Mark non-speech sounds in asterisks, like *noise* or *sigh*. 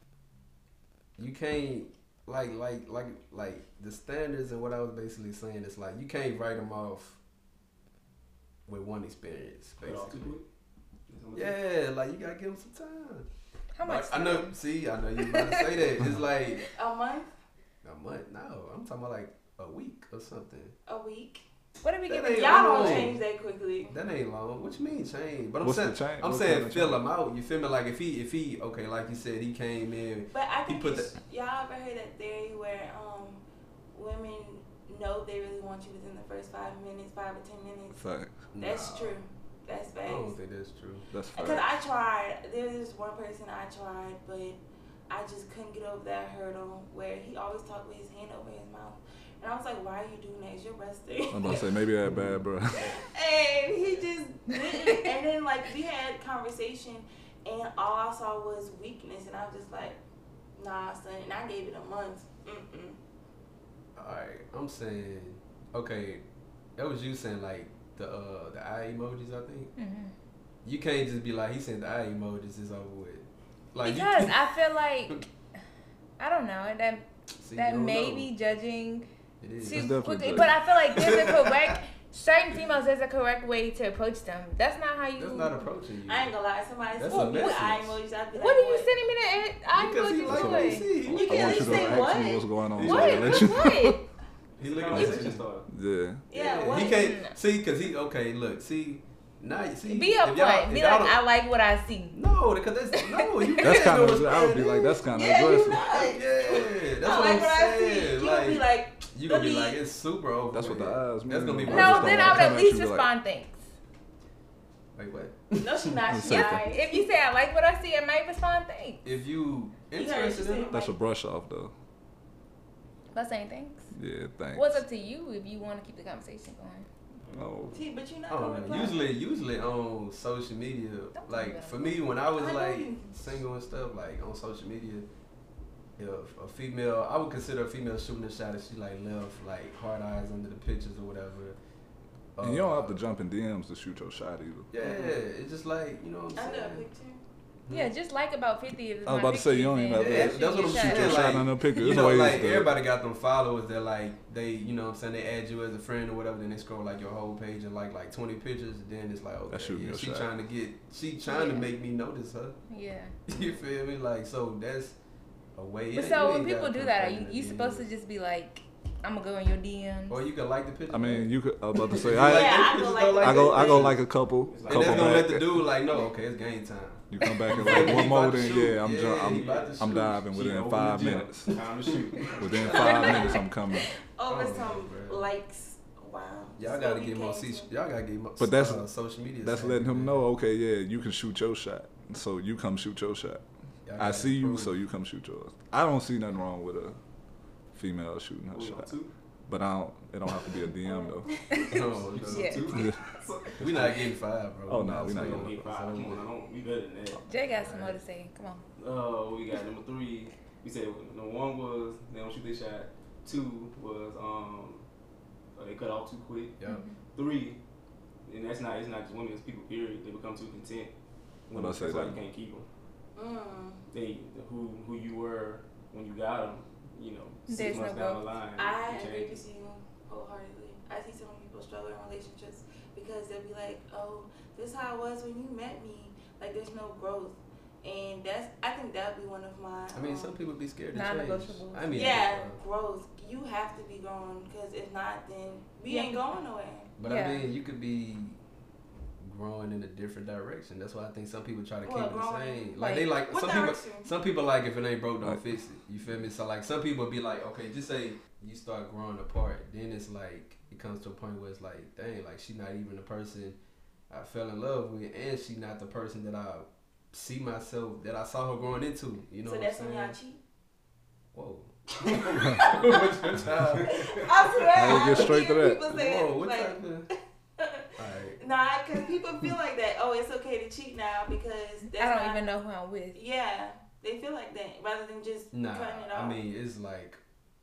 you can't like like like like the standards and what I was basically saying is like you can't write them off with one experience, Cut off too quick. That's what basically. I'm saying. Yeah, like you gotta give them some time. How much? Like, I know. See, I know you about to say that. It's like a month, a month. No, I'm talking about like a week or something. a week. What are we That giving? ain't Y'all long. don't change that quickly. That ain't long. What you mean change? But I'm What's saying the change? I'm What saying kind of fill change? him out. You feel me? Like if he if he okay, like you said, he came in. But I You think put it's- y'all ever heard that theory where um, women know they really want you within the first five minutes, five or ten minutes. Fact. That's nah, true. That's I don't facts. think that's true. That's Because fact. I tried. There was this one person I tried, but I just couldn't get over that hurdle where he always talked with his hand over his mouth, and I was like, "Why are you doing that? You're resting." I'm about to say maybe that bad, *laughs* bro. and he just didn't. *laughs* and then like we had conversation, and all I saw was weakness, and I was just like, "Nah, son." And I gave it a month. Mm-mm. All right, I'm saying okay. That was you saying like the uh the eye emojis. I think Mhm. you can't just be like he sent the eye emojis. It's over with. Like *laughs* because you, I feel like I don't know that see, you that don't may know. be judging It is. It's too definitely quickly, judging. but I feel like there's a correct certain females there's a correct way to approach them. That's not how you. That's not approaching you. I ain't gonna lie. Somebody That's said a me with message. eye emojis. I'd be like, what are you sending me that? I because he like what he emoji see. He You looking can I at want least you to say ask me what? what's going on. for? so What? I let you- What? He It's a looking conversation at you. starter. *laughs* Yeah. Yeah, Yeah, what? he can't see because he okay. Look, see, now you see. *laughs* Be if y'all- upfront. if Be y'all like, don't- I like what I see. *laughs* No, because that's no. You That's can't kind *laughs* know of. what's I would be bad. like, that's kind of Yeah, you aggressive. not. *laughs* *laughs* Yeah, I that's what like I'm what I see. saying. You like, would be like, you gonna be let me- like, it's super over. That's what with. the eyes mean. That's gonna be No, what it's No, just gonna then don't I wanna would come at at least you like- respond thanks. Wait, what? No, *laughs* she not. I'm She sorry. not. If you say I like what I see, I might respond thanks. If you You heard what she interested in said. them, That's a brush off though. By saying thanks. Yeah, thanks. What's up to you if you want to keep the conversation going? Oh, T, but you not I gonna don't know. reply. Usually, usually on social media, Don't do like that. for me, when I was I know like you. single and stuff, like on social media, if a female, I would consider a female shooting a shot if she like left like hard eyes under the pictures or whatever. Um, and you don't have to jump in DMs to shoot your shot either. Yeah, it's just like you know what I I'm know a saying. picture. Yeah, just like about 50 is Hmm. I was about to say, you don't even have to- Yeah, that's what I'm Shoot your Yeah, shot like, on no picture. You There's know, ways like to- everybody got them followers that like they, you know, what I'm saying they add you as a friend or whatever. Then they scroll like your whole page and like like 20 pictures. And then it's like, That's okay, shooting yeah, your she shot. trying to get, she trying to Yeah. make me notice her. Yeah. *laughs* You feel me? Like so that's a way. But it- so you when ain't people gotta do come that, are from you the you DM. supposed to just be like, I'm gonna go in your DMs. Or you can like the picture. I mean, *laughs* you could. I was about to say, You I, like Yeah, them I go like pictures, don't that. I go, I go them like a couple, It's like- pictures? couple And that's gonna let back. the dude like, no, okay, it's game time. You come back *laughs* and He like one more, about to then shoot. yeah, I'm Yeah, drunk. he I'm, about to I'm shoot. diving She within opened five the gym. minutes. Time to *laughs* shoot. Within five minutes, I'm coming. *laughs* Over Oh, some bro. likes. Wow. Y'all So gotta we get more. came C- to- y'all gotta get more. But that's- uh, social media. That's savvy, letting him man. know, okay, yeah, you can shoot your shot. So you come shoot your shot. Y'all I gotta see you, improve. so you come shoot yours. I don't see nothing wrong with a female shooting her We on shot, two? but I don't. It don't have to *laughs* be a DM though. No, You no. *laughs* Yeah. two? we not getting five, bro. Oh, We no, we not saying Don't get that. five. So, Come on, I don't- we better than that. Jay got some more to say. Come on. Uh, we got number three. We said no one was they don't shoot their shot. Two was um uh, they cut off too quick. yeah. Three, and that's not it's not just women. It's people. Period. They become too content. When I say that's why that. you can't keep them. *laughs* Mm. They who who you were when you got them. You know, six There's months no down growth. the line. I you agree change. with you wholeheartedly. I see so many people struggle in relationships because they'll be like, "Oh, this is how I was when you met me." Like, there's no growth, and that's I think that would be one of my. I mean, um, some people be scared to change. Non-negotiables. I mean, yeah, uh, growth. You have to be growing because if not, then we Yeah. ain't going nowhere. But I Yeah. mean, you could be growing in a different direction. That's why I think some people try to keep Well, it the growing, same. Like, like, they like What some people. direction? Some people like if it ain't broke, don't Right. fix it. You feel me? So like some people be like, okay, just say you start growing apart. Then it's like it comes to a point where it's like, dang, like she not even the person I fell in love with, and she not the person that I see myself that I saw her growing into. You know so what that's I'm when saying? y'all cheat. Whoa. *laughs* What's your child? *laughs* I swear. I didn't get be straight to hearing that. people say it, Whoa, what like, type of? *laughs* Alright. Nah, because people feel like that. Oh, it's okay to cheat now because that's I don't not- even know who I'm with. Yeah, they feel like that rather than just Nah, cutting it off. *laughs* I mean it's like,